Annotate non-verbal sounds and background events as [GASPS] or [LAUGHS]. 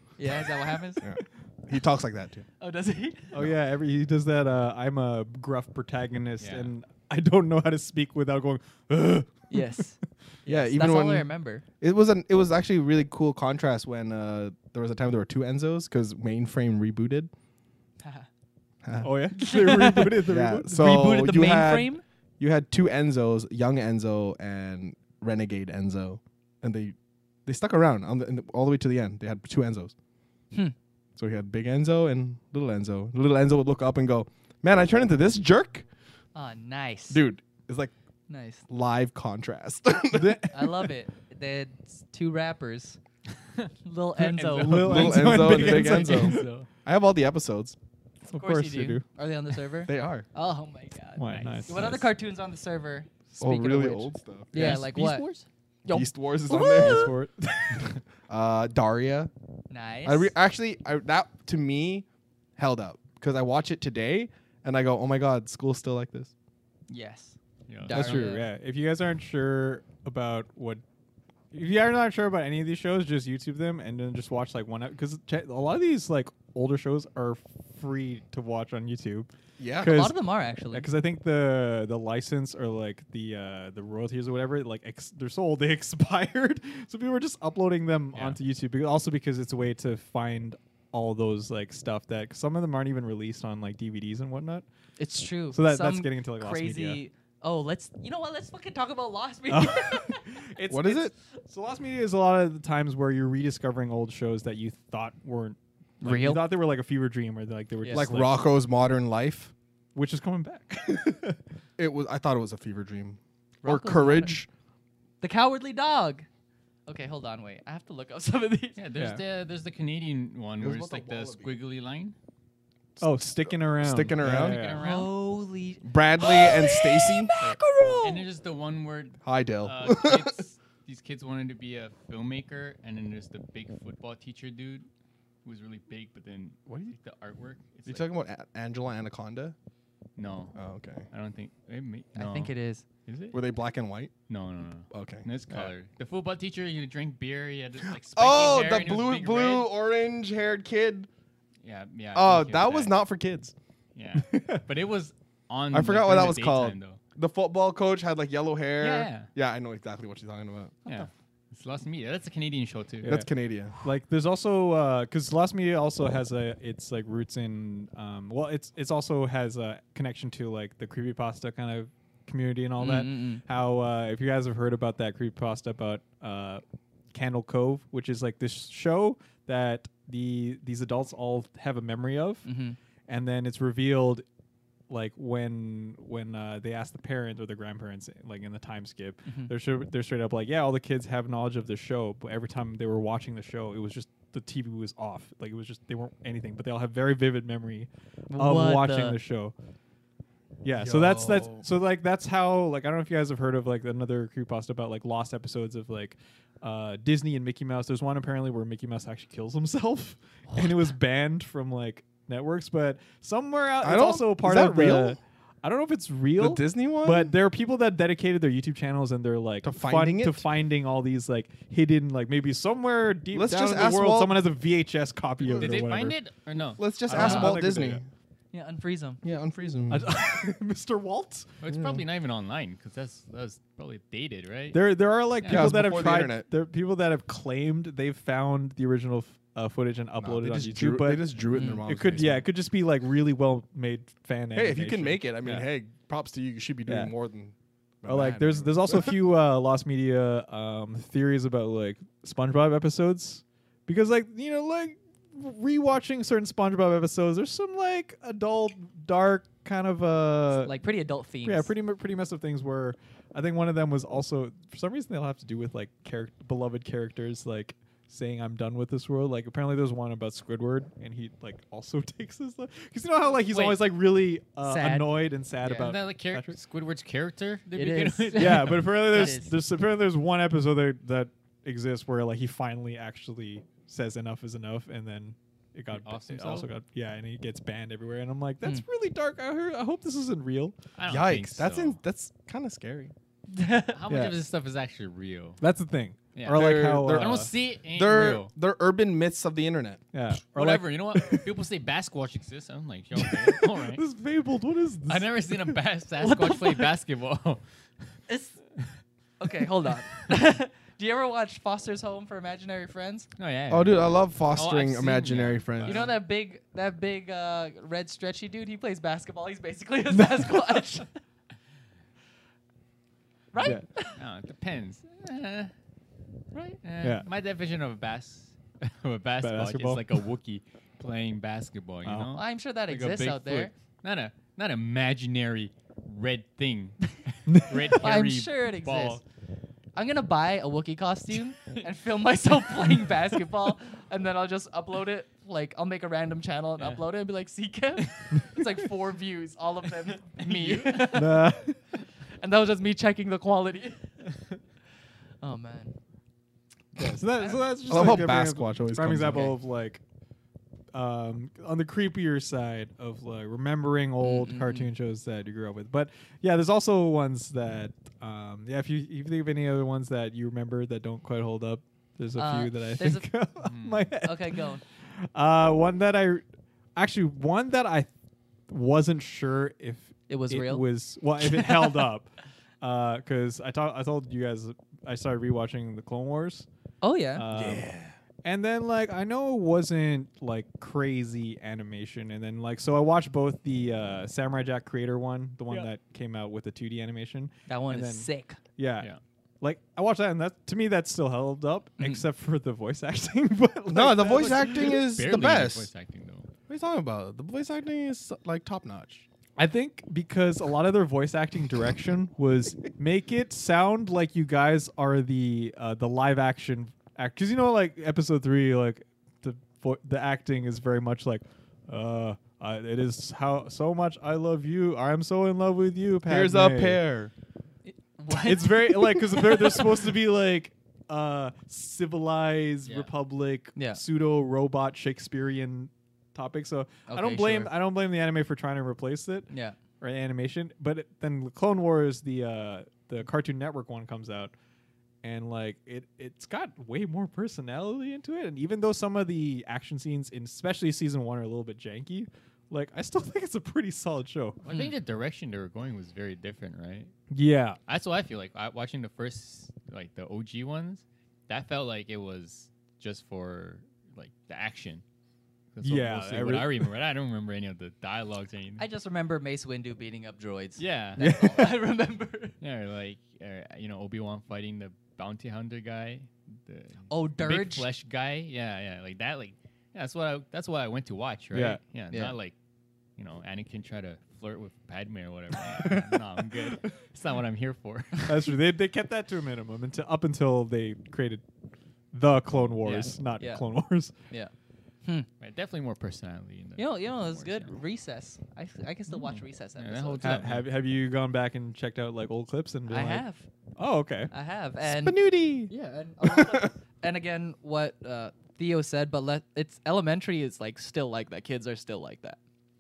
Yeah, is that what happens? He talks like that too. Oh, does he? Oh yeah, every he does that. Uh, I'm a gruff protagonist Yeah. and I don't know how to speak without going. Ugh. [LAUGHS] yes. Yeah, Yes, even that's when all I remember. [LAUGHS] it was an it was actually a really cool contrast when uh, there was a time there were two Enzos because mainframe rebooted. Oh yeah, [LAUGHS] they rebooted the [LAUGHS] Yeah, reboot. so Rebooted the you had- mainframe? you had two Enzos, young Enzo and renegade Enzo, and they they stuck around on the, in the, all the way to the end. They had two Enzos. Hmm. So he had big Enzo and little Enzo. Little Enzo would look up and go, "Man, I turned into this jerk, Oh, nice. dude." It's like Nice. live contrast. [LAUGHS] I love it. There's two rappers. [LAUGHS] Lil Enzo. Lil Little Enzo and Enzo and Big Big Enzo. Enzo. I have all the episodes. Of course you do. Are they on the server? They are. oh my god. Why, nice, What other nice. cartoons on the server? oh, Speaking of really which. old stuff. Yeah, Beast- like Beast what? Wars? Yo. Beast Wars [LAUGHS] is on there. [LAUGHS] For it. Uh, Daria. Nice. I re- actually I, that to me held up because I watch it today and I go, "Oh my god, school's still like this." yes. Yeah. That's true. Yeah. If you guys aren't sure about what, if you are not sure about any of these shows, just YouTube them and then just watch like one because a lot of these like older shows are free to watch on YouTube. Yeah. A 'Cause- lot of them are actually. Because I think the the license or like the uh, the royalties or whatever, like ex- they're sold, [LAUGHS] they expired. So people were just uploading them Yeah. onto YouTube. Because, also because it's a way to find all those like stuff that 'cause some of them aren't even released on like DVDs and whatnot. It's true. So that- that's Some getting into, like, lost crazy. media. Oh. Oh, let's. You know what? Let's fucking talk about Lost Media. [LAUGHS] [LAUGHS] It's, What is it's- So lost media is a lot of the times where you're rediscovering old shows that you thought weren't like, Real? You thought they were like a fever dream or like they were Yeah. just like Rocco's Modern Life. which is coming [LAUGHS] back. It was. I thought it was a fever dream. Rocco's or Courage. the Cowardly Dog. Okay, hold on. Wait. I have to look up [LAUGHS] some of these. Yeah, there's the there's the Canadian one It was where it's about like the the wallaby. squiggly line. oh, sticking around, Sticking Yeah, Around? yeah, yeah. Sticking Around? Holy holy Bradley Oh, and [GASPS] Stacy. Oh. And there's just the one word. Hi, Dale. [LAUGHS] Uh, kids, these kids wanted to be a filmmaker, and then there's the big football teacher dude who was really big, but then what you, the artwork? It's you like- talking about A- Angela Anaconda? No, Oh, okay. I don't think. It may, I think it is. is it. Were they black and white? No, no, no. Okay. No, it's Yeah. colored. The football teacher, you drink beer. You had this, like spiky Oh, hair the and it was blue, big blue, red. orange haired kid. Yeah, yeah. I Oh, think it that was not for kids. Yeah, [LAUGHS] but it Mm, was on. I like, forgot what that during was the called. daytime, Though. The football coach had like yellow hair. Yeah. Yeah, I know exactly what you're talking about. Yeah, it's Lost Media. That's a Canadian show too. That's Canadian. like there's also because Lost Media also has a it's like roots in um, well it's it's also has a connection to like the creepypasta kind of community and all that. How uh, if you guys have heard about that creepypasta about uh, Candle Cove, which is like this show that the these adults all have a memory of, and then it's revealed like when when uh, they ask the parents or the grandparents like in the time skip Mm-hmm. they're sure, they're straight up like yeah all the kids have knowledge of the show but every time they were watching the show it was just the TV was off like it was just they weren't anything but they all have very vivid memory of What watching the- the show yeah so that's that's so like that's how like I don't know if you guys have heard of like another creepypasta about like lost episodes of like uh, Disney and Mickey Mouse there's one apparently where Mickey Mouse actually kills himself [LAUGHS] and it was banned from like networks but somewhere out I it's don't- also a is part that of the- real? I don't know if it's real. The Disney one? But there are people that dedicated their YouTube channels and they're like To fun- finding to it? finding all these like hidden like maybe somewhere deep Let's down just in the ask world Walt- someone has a VHS copy of Did it. they or find [LAUGHS] whatever. it or no? Let's just I don't ask know. I Walt think we did Disney. Yeah, unfreeze them. Yeah, unfreeze him. Mr. Walt. Oh, it's probably not even online because that's that's probably dated, right? There there are like Yeah. Yeah, it people was that have before the tried internet. there are people that have claimed they've found the original f- uh, footage and Nah, uploaded they, it on just YouTube, drew, but they just drew it in their mom's it could yeah, basement. it could just be like really well made fan Hey, if you can animation. make it, I mean, Yeah. hey, props to you. You should be doing Yeah. more than. Or like that. there's there's also a few uh, lost media um, theories about like SpongeBob episodes because like you know like rewatching certain SpongeBob episodes there's some like adult dark kind of uh Like pretty adult themes. yeah pretty mu- pretty messed up things where I think one of them was also for some reason they'll have to do with like character beloved characters like saying I'm done with this world like apparently there's one about Squidward and he like also [LAUGHS] takes his because you know how like he's Wait. always like really uh, Sad. annoyed and sad Yeah. about Isn't that like char- Patrick? Squidward's character? they It begin is. with? [LAUGHS] yeah, but apparently That there's is- there's apparently there's one episode that that exists where like he finally actually says enough is enough, and then it got offs it himself? also got yeah, and he gets banned everywhere. And I'm like, that's really dark. I heard, I hope this isn't real. [LAUGHS] I don't think Yikes! so. That's in, that's kind of scary. [LAUGHS] [LAUGHS] How much Yeah. of this stuff is actually real? That's the thing. Yeah. Or like They're- how they're- I uh, don't see it. Ain't They're real. they're urban myths of the internet. yeah, or [LAUGHS] Whatever. you know what? People say Basquatch exists. I'm like, yo, okay, all Like, right. this is fabled. What is this? I never seen a bas- Sasquatch play basketball. [LAUGHS] Oh, It's okay. Hold on. [LAUGHS] Do you ever watch Foster's Home for Imaginary Friends? oh yeah. Oh, dude, I love fostering fostering seen imaginary imaginary that. friends. friends. You know that big, that big uh, red stretchy dude. He plays basketball. He's [LAUGHS] basically a Sasquatch. right? [LAUGHS] [LAUGHS] Yeah. No, it depends. Uh, right? Uh, Yeah. My definition of a bass [LAUGHS] of a basketball is basketball? like a Wookiee playing basketball. You Oh. know, I'm sure that Like a exists big out there. foot. Not a not imaginary red thing. red hairy I'm sure it ball. exists. I'm gonna buy a Wookiee [LAUGHS] costume and film myself playing basketball, and then I'll just upload it. Like I'll make a random channel and Yeah. upload it and be like, "See, Kim, [LAUGHS] it's like four views, all of them me." You? Nah. [LAUGHS] and that was just me checking the quality. [LAUGHS] oh man. Yeah, so, that, so that's just I love like how a Basquatch always prime comes up. example of like um, on the creepier side of like remembering old cartoon shows that you grew up with. But yeah, there's also ones that um, yeah, if you if you think of any other ones that you remember that don't quite hold up, there's a Uh, few that I there's a- think [LAUGHS] of off my head. Okay, go. on. Uh, one that I actually one that I wasn't sure if It was real? Was well, if it [LAUGHS] held up, because I told I told you guys I started rewatching the Clone Wars. Oh yeah. Um, And then like I know it wasn't like crazy animation, and then like so I watched both the uh, Samurai Jack creator one, the one that came out with the 2D animation. that one and is then- sick. Yeah. Yeah. Like I watched that, and that to me that still held up, except for the voice [LAUGHS] acting. but like, No, the that voice was- acting is Barely the any best. voice acting though. What are you talking about? The voice acting is like top notch. I think because a lot of their voice acting direction was make it sound like you guys are the uh, the live action actors. You know, like episode three, like the vo- the acting is very much like, uh, Uh, it is how so much I love you. I'm so in love with you. Padme. Here's a pear. What? It's very like because they're, they're supposed to be like uh civilized Yeah. republic Yeah. pseudo robot Shakespearean topic. So I Okay, don't blame sure. I don't blame the anime for trying to replace it yeah. or animation. But it, then Clone Wars, the uh, the Cartoon Network one comes out, and like it it's got way more personality into it. And even though some of the action scenes, in especially season one, are a little bit janky, like I still [LAUGHS] think it's a pretty solid show. I Hmm. think the direction they were going was very different, right? Yeah, That's what I feel like. I, watching the first, like the OG ones, that felt like it was just for like the action. That's what- Yeah, mostly I what re- I remember. I don't remember any of the [LAUGHS] dialogues or anything. I just remember Mace Windu beating up droids. yeah, That's all I remember. yeah, or like uh, you know Obi Wan fighting the bounty hunter guy, the Oh, the big Dirge. flesh guy. Yeah, yeah, like that. Like yeah, that's what I, that's what I went to watch, right? Yeah. yeah, Yeah. not like you know Anakin try to flirt with Padme or [LAUGHS] whatever. no, I'm good. It's not what I'm here for. [LAUGHS] that's true. They they kept that to a minimum until up until they created the Clone Wars, not Yeah. Clone Wars. Yeah. Right, definitely more personality. In the You know, you know, it's Clone good. Wars, yeah. Recess. I, s- I can still watch Recess Yeah, that episodes. holds Ha- up. have have you gone back and checked out like old clips and been I like, have. oh okay, I have. And Spanuti. yeah, and, a lot of- and again, what uh, Theo said, but let it's elementary is like still like that. Kids are still like that.